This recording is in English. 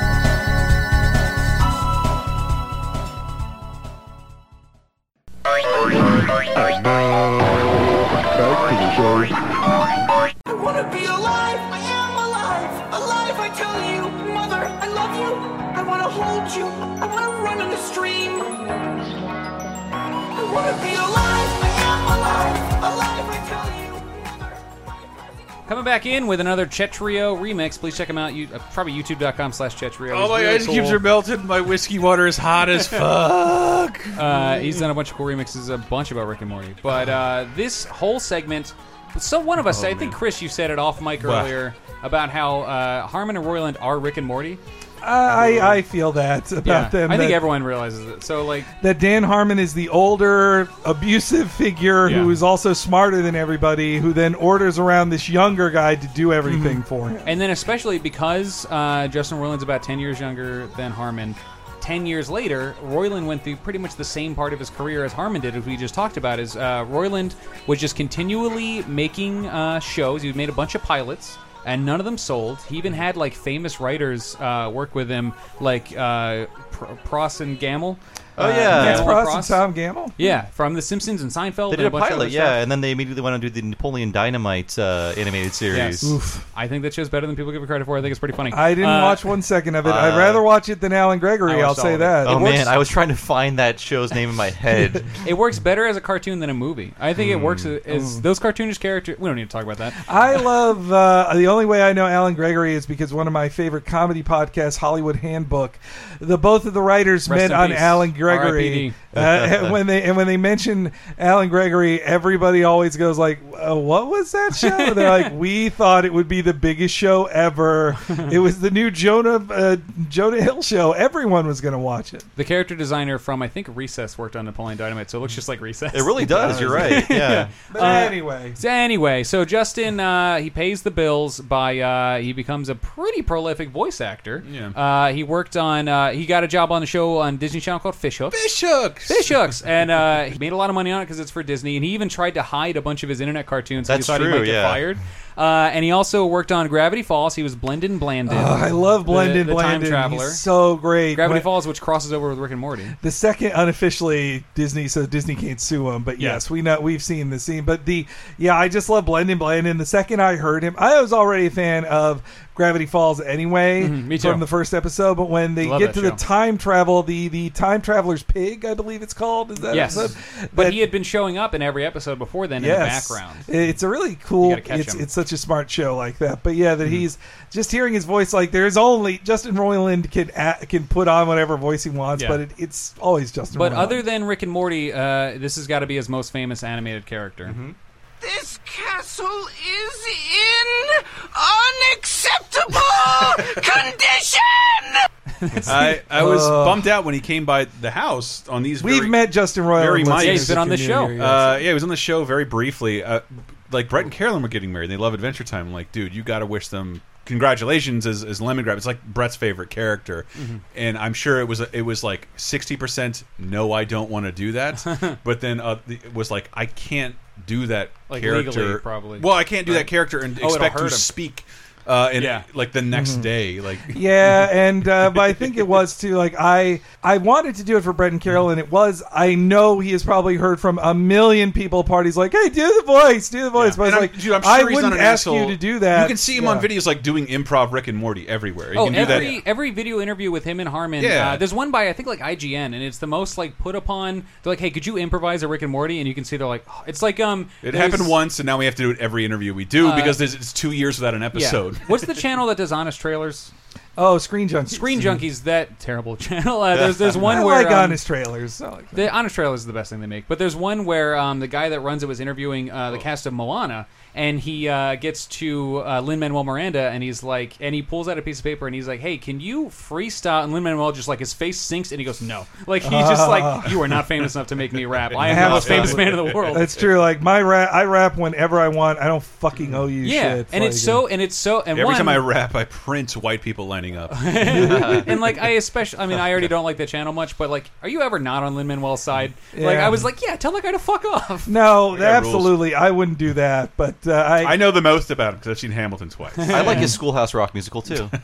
I want to be alive. I am alive. Alive, I tell you. Mother, I love you. I want to hold you. I want to run in the stream. I want to be alive. I am alive. Alive, I tell you. Coming back in with another Chetrio remix. Please check them out. You, uh, probably youtube.com slash Chetrio. Oh, my really ice cubes are melted. My whiskey water is hot as fuck. Uh, he's done a bunch of cool remixes, a bunch about Rick and Morty. But uh, this whole segment, so one of us, Oh, I think Chris, you said it off mic What? earlier about how uh, Harmon and Royland are Rick and Morty. I, I I feel that about yeah, them. I think that- everyone realizes it. So like, that Dan Harmon is the older, abusive figure who is also smarter than everybody, who then orders around this younger guy to do everything Mm-hmm. for him. and then especially because uh, Justin Roiland's about ten years younger than Harmon. Ten years later, Roiland went through pretty much the same part of his career as Harmon did, as we just talked about. Is uh, Roiland was just continually making uh, shows. He made a bunch of pilots, and none of them sold. He even had like famous writers uh, work with him, like uh, Pr- Pross and Gamble. Oh, Uh, yeah. Gamble That's and Ross and Tom Gamble. Yeah, from The Simpsons and Seinfeld. They and did a bunch of pilot, other yeah, stuff. and then they immediately went on to do the Napoleon Dynamite uh, animated series. Yes. I think that show's better than people give it credit for. I think it's pretty funny. I didn't Uh, watch one second of it. uh, I'd rather watch it than Alan I Gregory. I'll watched all say of it. that. Oh It works- man, I was trying to find that show's name in my head. Hmm. It works better as a cartoon than a movie. I think it works as, as Oh. Mm. those cartoonish characters. We don't need to talk about that. I love uh, the only way I know Alan Gregory is because one of my favorite comedy podcasts, Hollywood Handbook, the both of the writers Rest met in on peace, Alan Gregory. RIPD. Uh, and when they and when they mention Alan Gregory, everybody always goes like, uh, "What was that show?" And they're like, "We thought it would be the biggest show ever. It was the new Jonah uh, Jonah Hill show. Everyone was going to watch it." The character designer from I think Recess worked on Napoleon Dynamite, so it looks just like Recess. Uh, It really does, you're right, yeah. But anyway. So anyway, so Justin uh, he pays the bills by uh, he becomes a pretty prolific voice actor. Yeah. Uh, he worked on uh, he got a job on a show on Disney Channel called Fishhooks. Fishhooks. Fishhooks, and uh, he made a lot of money on it because it's for Disney. And he even tried to hide a bunch of his internet cartoons. 'cause That's he thought he true, might get yeah. fired. Uh, and he also worked on Gravity Falls. He was Blendon Blandin. Oh, I love the- Blendon the, time Blandin. He's traveler. so great. Gravity When- Falls, which crosses over with Rick and Morty. The second unofficially Disney, so Disney can't sue him. But Yeah. yes, we know we've seen the scene. But the yeah, I just love Blendon Blandon. The second I heard him, I was already a fan of Gravity Falls anyway Mhm, me too. from the first episode. But when they Love get that to show. the time travel, the the time traveler's pig, I believe it's called. Is that yes, episode? but That- he had been showing up in every episode before then Yes. in the background. It's a really cool. You gotta catch him. It's, Mm-hmm. it's such a smart show like that. But yeah, that he's just hearing his voice. Like there's only Justin Roiland can a can put on whatever voice he wants, Yeah. but it, it's always Justin. But Roiland. other than Rick and Morty, uh, this has got to be his most famous animated character. Mm-hmm. This castle is in unacceptable condition! I, I was Uh, Ugh. bummed out when he came by the house on these. We've very- met Justin Roiland. Very Let's much. get his community here, yes. Uh, yeah, he was on the show very briefly. Uh, like Brett and Carolyn were getting married. They love Adventure Time. I'm like, dude, you got to wish them congratulations as, as Lemon Grab. It's like Brett's favorite character, Mm-hmm. Mhm. and I'm sure it was it was like sixty percent. No, I don't want to do that. but then uh, the- it was like, I can't do that Like character. legally, probably. Well, I can't do Right. that character and Oh, it'll expect to hurt him. speak. Uh, and Yeah. like the next Mm-hmm. day, like yeah, and uh, but I think it was too. Like I, I wanted to do it for Brett and Carol, and it was. I know he has probably heard from a million people. at Parties like, hey, do the voice, do the voice. But I was And like, I'm, dude, I'm sure I he's wouldn't not an ask asshole. you to do that. You can see him on Yeah. videos like doing improv Rick and Morty everywhere. You oh, can do every that. every video interview with him and Harmon. Yeah. Uh, there's one by I think like IGN, and it's the most like put upon. They're like, hey, could you improvise a Rick and Morty? And you can see they're like, oh, it's like um, It there's- happened once, and now we have to do it every interview we do Uh, because there's, it's two years without an Yeah. episode. What's the channel that does honest trailers? Oh, Screen Junkies. Screen Mm-hmm. Junkies, that terrible channel. Uh, there's there's one I where like um, honest trailers. I like Oh. The honest trailer is the best thing they make, but there's one where um, the guy that runs it was interviewing uh, the cast of Moana, and he uh, gets to uh, Lin Manuel Miranda, and he's like, and he pulls out a piece of paper, and he's like, "Hey, can you freestyle?" And Lin Manuel just like his face sinks, and he goes, "No," like he's just like, "You are not famous enough to make me rap. I am the most famous man in the world." That's true. Like my rap, I rap whenever I want. I don't fucking owe you Yeah, shit. and Like, it's so, and it's so, and uh, Every one, time I rap, I print white people lining up. and like I especially, I mean, I already don't like the channel much, but like, are you ever not on Lin Manuel's side? Like, Yeah. I was like, yeah, tell the guy to fuck off. No, That guy rules. absolutely, I wouldn't do that. But uh, I, I know the most about him because I've seen Hamilton twice. I like his Schoolhouse Rock musical too.